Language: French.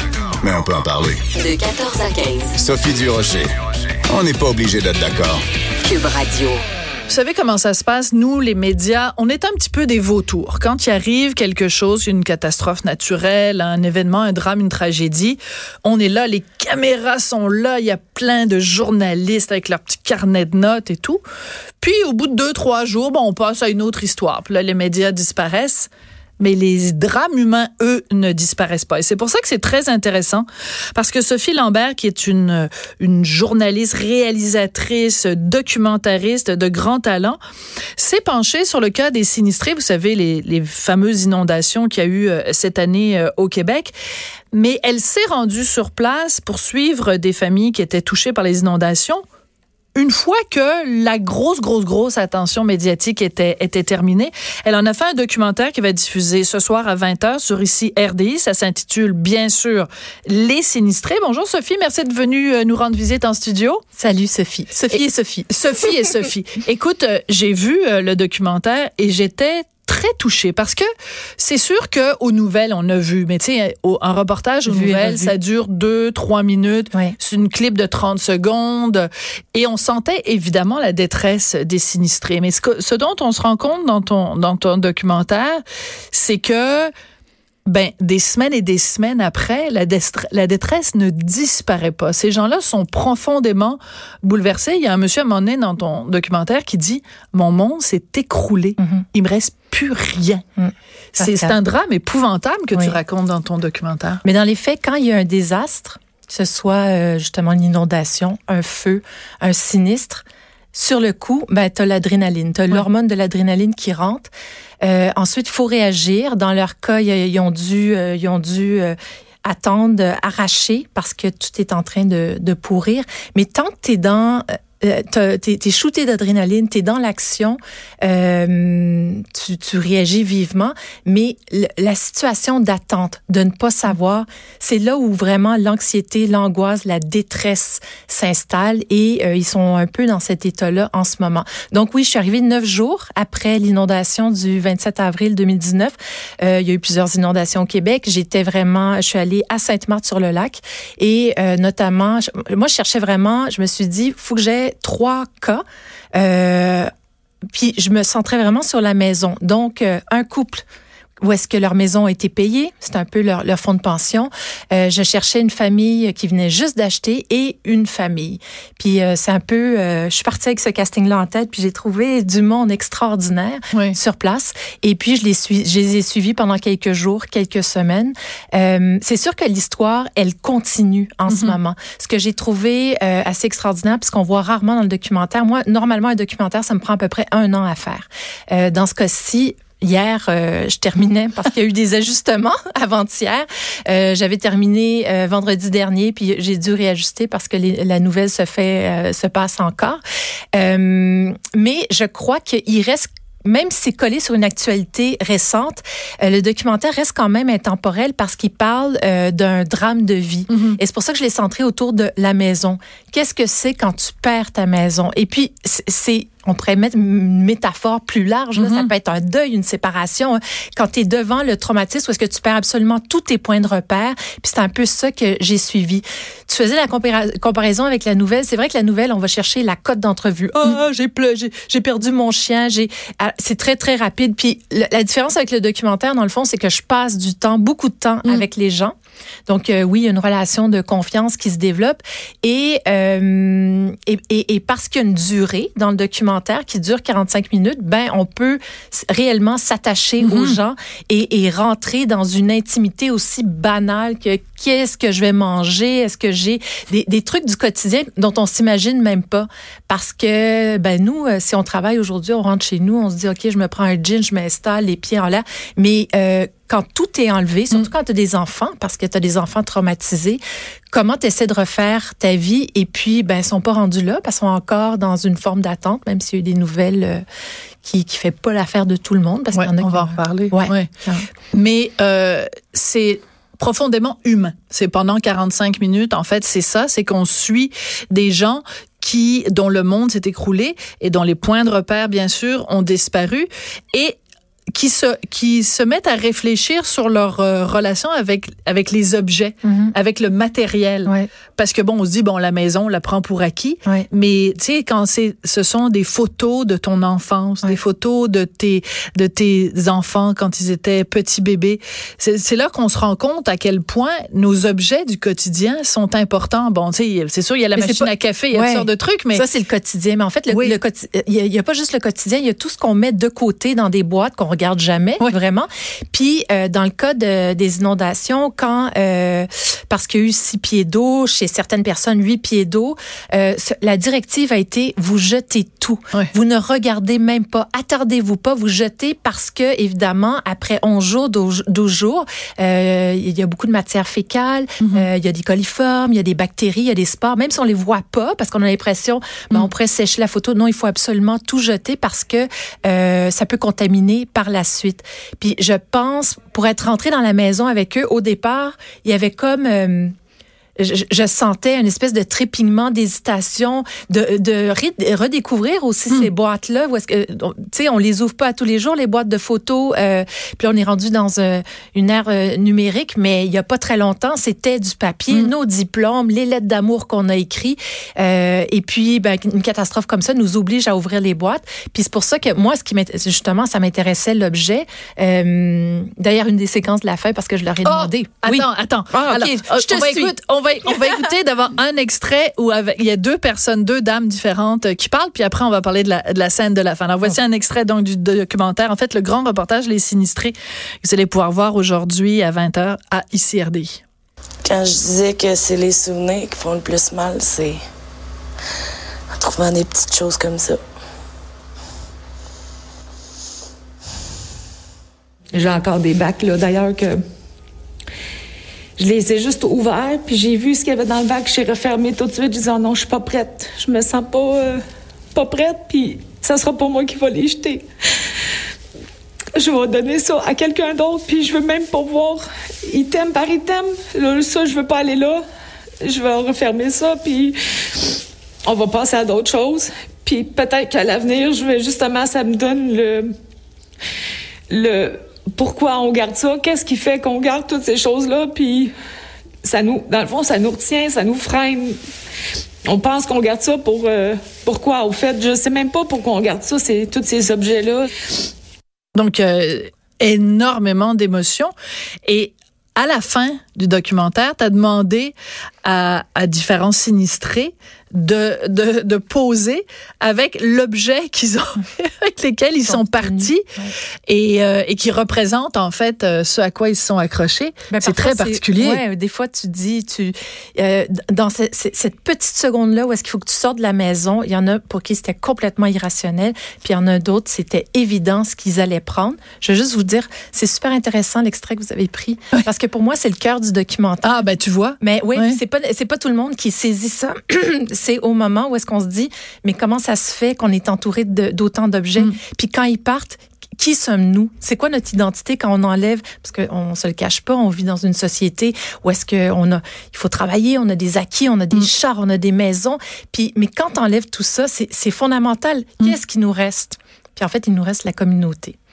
mais on peut en parler. De 14 à 15. Sophie Durocher. On n'est pas obligé d'être d'accord. Cube Radio. Vous savez comment ça se passe? Nous, les médias, on est un petit peu des vautours. Quand il arrive quelque chose, une catastrophe naturelle, un événement, un drame, une tragédie, on est là, les caméras sont là, il y a plein de journalistes avec leur petit carnet de notes et tout. Puis, au bout de deux, trois jours, bon, on passe à une autre histoire. Puis là, les médias disparaissent mais les drames humains, eux, ne disparaissent pas. Et c'est pour ça que c'est très intéressant, parce que Sophie Lambert, qui est une, une journaliste, réalisatrice, documentariste de grand talent, s'est penchée sur le cas des sinistrés. Vous savez, les, les fameuses inondations qu'il y a eu euh, cette année euh, au Québec. Mais elle s'est rendue sur place pour suivre des familles qui étaient touchées par les inondations une fois que la grosse, grosse, grosse attention médiatique était, était terminée, elle en a fait un documentaire qui va diffusé ce soir à 20h sur ici RDI. Ça s'intitule bien sûr Les sinistrés. Bonjour Sophie, merci de venue euh, nous rendre visite en studio. Salut Sophie. Sophie et, Sophie. Sophie et Sophie. Écoute, euh, j'ai vu euh, le documentaire et j'étais très touchée parce que c'est sûr que aux nouvelles on a vu mais tu sais un reportage aux nouvelles ça dure deux trois minutes. C'est une clip de 30 secondes. Et on sentait évidemment la détresse des sinistrés. Mais ce, ce dont on se rend compte dans ton dans ton documentaire c'est que ben, des semaines et des semaines après, la, la détresse ne disparaît pas. Ces gens-là sont profondément bouleversés. Il y a un monsieur à un moment donné dans ton documentaire qui dit Mon monde s'est écroulé. Mm-hmm. Il me reste plus rien. Mm. C'est un drame épouvantable que tu racontes dans ton documentaire. Mais dans les faits, quand il y a un désastre, que ce soit euh, justement une inondation, un feu, un sinistre, sur le coup, ben, tu as l'adrénaline, tu as l'hormone de l'adrénaline qui rentre. Euh, ensuite, il faut réagir. Dans leur cas, ils, ont dû, euh, ils ont dû euh, attendre, arracher parce que tout est en train de, de pourrir. Mais tant que tu dans euh, t'es es shooté d'adrénaline, t'es dans l'action, euh, tu, tu, réagis vivement, mais la situation d'attente, de ne pas savoir, c'est là où vraiment l'anxiété, l'angoisse, la détresse s'installent et euh, ils sont un peu dans cet état-là en ce moment. Donc oui, je suis arrivée neuf jours après l'inondation du 27 avril 2019. Euh, il y a eu plusieurs inondations au Québec. J'étais vraiment, je suis allée à Sainte-Marthe-sur-le-Lac et euh, notamment, moi je cherchais vraiment, je me suis dit, faut que j'ai trois cas. Euh, puis je me centrais vraiment sur la maison. Donc, euh, un couple où est-ce que leur maison a été payée. C'est un peu leur, leur fonds de pension. Euh, je cherchais une famille qui venait juste d'acheter et une famille. Puis euh, c'est un peu, euh, je suis partie avec ce casting-là en tête, puis j'ai trouvé du monde extraordinaire sur place. Et puis je les, suis, je les ai suivis pendant quelques jours, quelques semaines. Euh, c'est sûr que l'histoire, elle continue en ce mhm. moment. Ce que j'ai trouvé euh, assez extraordinaire, puisqu'on voit rarement dans le documentaire. Moi, normalement, un documentaire, ça me prend à peu près un an à faire. Euh, dans ce cas-ci, Hier, euh, je terminais parce qu'il y a eu des ajustements avant-hier. Euh, J'avais terminé euh, vendredi dernier, puis j'ai dû réajuster parce que les, la nouvelle se fait, euh, se passe encore. mais je crois qu'il reste même si c'est collé sur une actualité récente, le documentaire reste quand même intemporel parce qu'il parle d'un drame de vie. Mm-hmm. Et c'est pour ça que je l'ai centré autour de la maison. Qu'est-ce que c'est quand tu perds ta maison? Et puis, c'est on pourrait mettre une métaphore plus large. Là. Ça mm-hmm. peut être un deuil, une séparation. Quand tu es devant le traumatisme, où est-ce que tu perds absolument tous tes points de repère. Puis c'est un peu ça que j'ai suivi. Tu faisais la comparaison avec la nouvelle. C'est vrai que la nouvelle, on va chercher la cote d'entrevue. Oh, j'ai j'ai perdu mon chien. J'ai, ah, c'est très très rapide. Puis la, différence avec le documentaire, dans le fond, c'est que je passe du temps, beaucoup de temps mm. avec les gens. Donc euh, oui, il y a une relation de confiance qui se développe et, euh, et, et, et, parce qu'il y a une durée dans le documentaire qui dure 45 minutes, ben on peut réellement s'attacher aux mhm. gens et, et, rentrer dans une intimité aussi banale que qu'est-ce que je vais manger, est-ce que j'ai des, des, trucs du quotidien dont on s'imagine même pas parce que ben nous euh, si on travaille aujourd'hui, on rentre chez nous, on se dit OK, je me prends un jean, je m'installe les pieds en l'air, mais euh, quand tout est enlevé, surtout mm. quand tu as des enfants, parce que tu as des enfants traumatisés, comment tu essaies de refaire ta vie? Et puis, ben, ils sont pas rendus là parce qu'ils sont encore dans une forme d'attente, même s'il y a eu des nouvelles euh, qui qui fait pas l'affaire de tout le monde. Parce qu'il y en a on va en reparler. Ouais. Mais euh, c'est profondément humain. C'est pendant 45 minutes, en fait, c'est ça, c'est qu'on suit des gens qui dont le monde s'est écroulé et dont les points de repère bien sûr ont disparu et qui se qui se mettent à réfléchir sur leur euh, relation avec avec les objets, Mhm. avec le matériel. Ouais. Parce que bon, on se dit bon la maison, on la prend pour acquis, Ouais. mais tu sais quand c'est ce sont des photos de ton enfance, Ouais. des photos de tes de tes enfants quand ils étaient petits bébés, c'est c'est là qu'on se rend compte à quel point nos objets du quotidien sont importants. Bon, tu sais, c'est sûr il y a la Mais machine pas- à café, il y a toutes sortes de trucs, mais Ça, c'est le quotidien. Mais en fait, le, Oui. le quoti- il y a- il y a, pas juste le quotidien, il y a tout ce qu'on met de côté dans des boîtes qu'on regarde jamais, Oui. vraiment. Puis, euh, dans le cas de- des inondations, quand, euh, parce qu'il y a eu six pieds d'eau, chez certaines personnes, huit pieds d'eau, euh, la directive a été, vous jetez tout. Oui. Vous ne regardez même pas, attardez-vous pas, vous jetez parce que, évidemment, après 11 jours, 12 12 jours, il y a beaucoup de matière fécale, Mhm. il y a des coliformes, il y a des bactéries, il y a des spores, même si on les voit pas, parce qu'on a l'impression, ben, Mhm. on pourrait sécher la photo. Non, il faut absolument tout jeter parce que ça peut contaminer par la suite. Puis je pense, pour être rentré dans la maison avec eux, au départ, il y avait comme... euh, je, je sentais une espèce de trépignement, d'hésitation, de, de redécouvrir aussi Hmm. ces boîtes-là. Où est-ce que, on- tu sais, on les ouvre pas à tous les jours, les boîtes de photos. Euh, puis on est rendu dans euh, une ère euh, numérique, mais il y a pas très longtemps, c'était du papier, Hmm. nos diplômes, les lettres d'amour qu'on a écrits. Euh, et puis, ben, une catastrophe comme ça nous oblige à ouvrir les boîtes. Puis c'est pour ça que moi, ce qui justement, ça m'intéressait l'objet. Euh, D'ailleurs, une des séquences de la fin, parce que je leur ai Oh, demandé. Attends, Oui. attends. Ah, ok, Alors, je te on, va suis. écouter, on, va, on va écouter d'abord un extrait où avec- il y a deux personnes, deux dames différentes euh, qui parlent, puis après on va parler de la, de la scène de la fin. Alors voici un extrait donc du documentaire, en fait le grand reportage Les Sinistrés, que vous allez pouvoir voir aujourd'hui à 20h à ICRD. Quand je disais que c'est les souvenirs qui font le plus mal, c'est en trouvant des petites choses comme ça. J'ai encore des bacs, là, d'ailleurs, que je les ai juste ouverts, puis j'ai vu ce qu'il y avait dans le bac, j'ai refermé tout de suite. Je disais, oh non, je suis pas prête. Je me sens pas, euh, pas prête, puis ça sera pas moi qui va les jeter. Je vais donner ça à quelqu'un d'autre, puis je veux même pas voir item par item. Là, ça, je veux pas aller là. Je vais refermer ça, puis on va passer à d'autres choses. Puis peut-être qu'à l'avenir, je vais justement, ça me donne le le pourquoi on garde ça, qu'est-ce qui fait qu'on garde toutes ces choses-là, puis ça nous, dans le fond, ça nous retient, ça nous freine. On pense qu'on garde ça pour euh, pourquoi? Au fait, je sais même pas pourquoi on garde ça, tous ces objets-là. Donc euh, énormément d'émotions et à la fin du documentaire, tu as demandé à, à différents sinistrés de, de, de poser avec l'objet qu'ils ont, avec lesquels ils sont partis Ouais. et, euh, et qui représente en fait euh, ce à quoi ils se sont accrochés. Ben, c'est très particulier. Ouais, des fois, tu dis, tu euh, dans ce- ce- cette petite seconde-là où est-ce qu'il faut que tu sortes de la maison, il y en a pour qui c'était complètement irrationnel, puis il y en a d'autres, c'était évident ce qu'ils allaient prendre. Je veux juste vous dire, c'est super intéressant l'extrait que vous avez pris, parce que pour moi, c'est le cœur du documentaire. Ah ben tu vois. Mais oui, Ouais. c'est pas c'est pas tout le monde qui saisit ça. c'est au moment où est-ce qu'on se dit mais comment ça se fait qu'on est entouré d'autant d'objets? Mm. puis quand ils partent qui sommes-nous? C'est quoi notre identité quand on enlève? Parce qu'on se le cache pas, on vit dans une société où est-ce que on a, il faut travailler, on a des acquis, on a des Mm. chars, on a des maisons. Puis, mais quand on enlève tout ça, c'est c'est fondamental. Mm. Qu'est-ce qui nous reste? Puis en fait, il nous reste la communauté.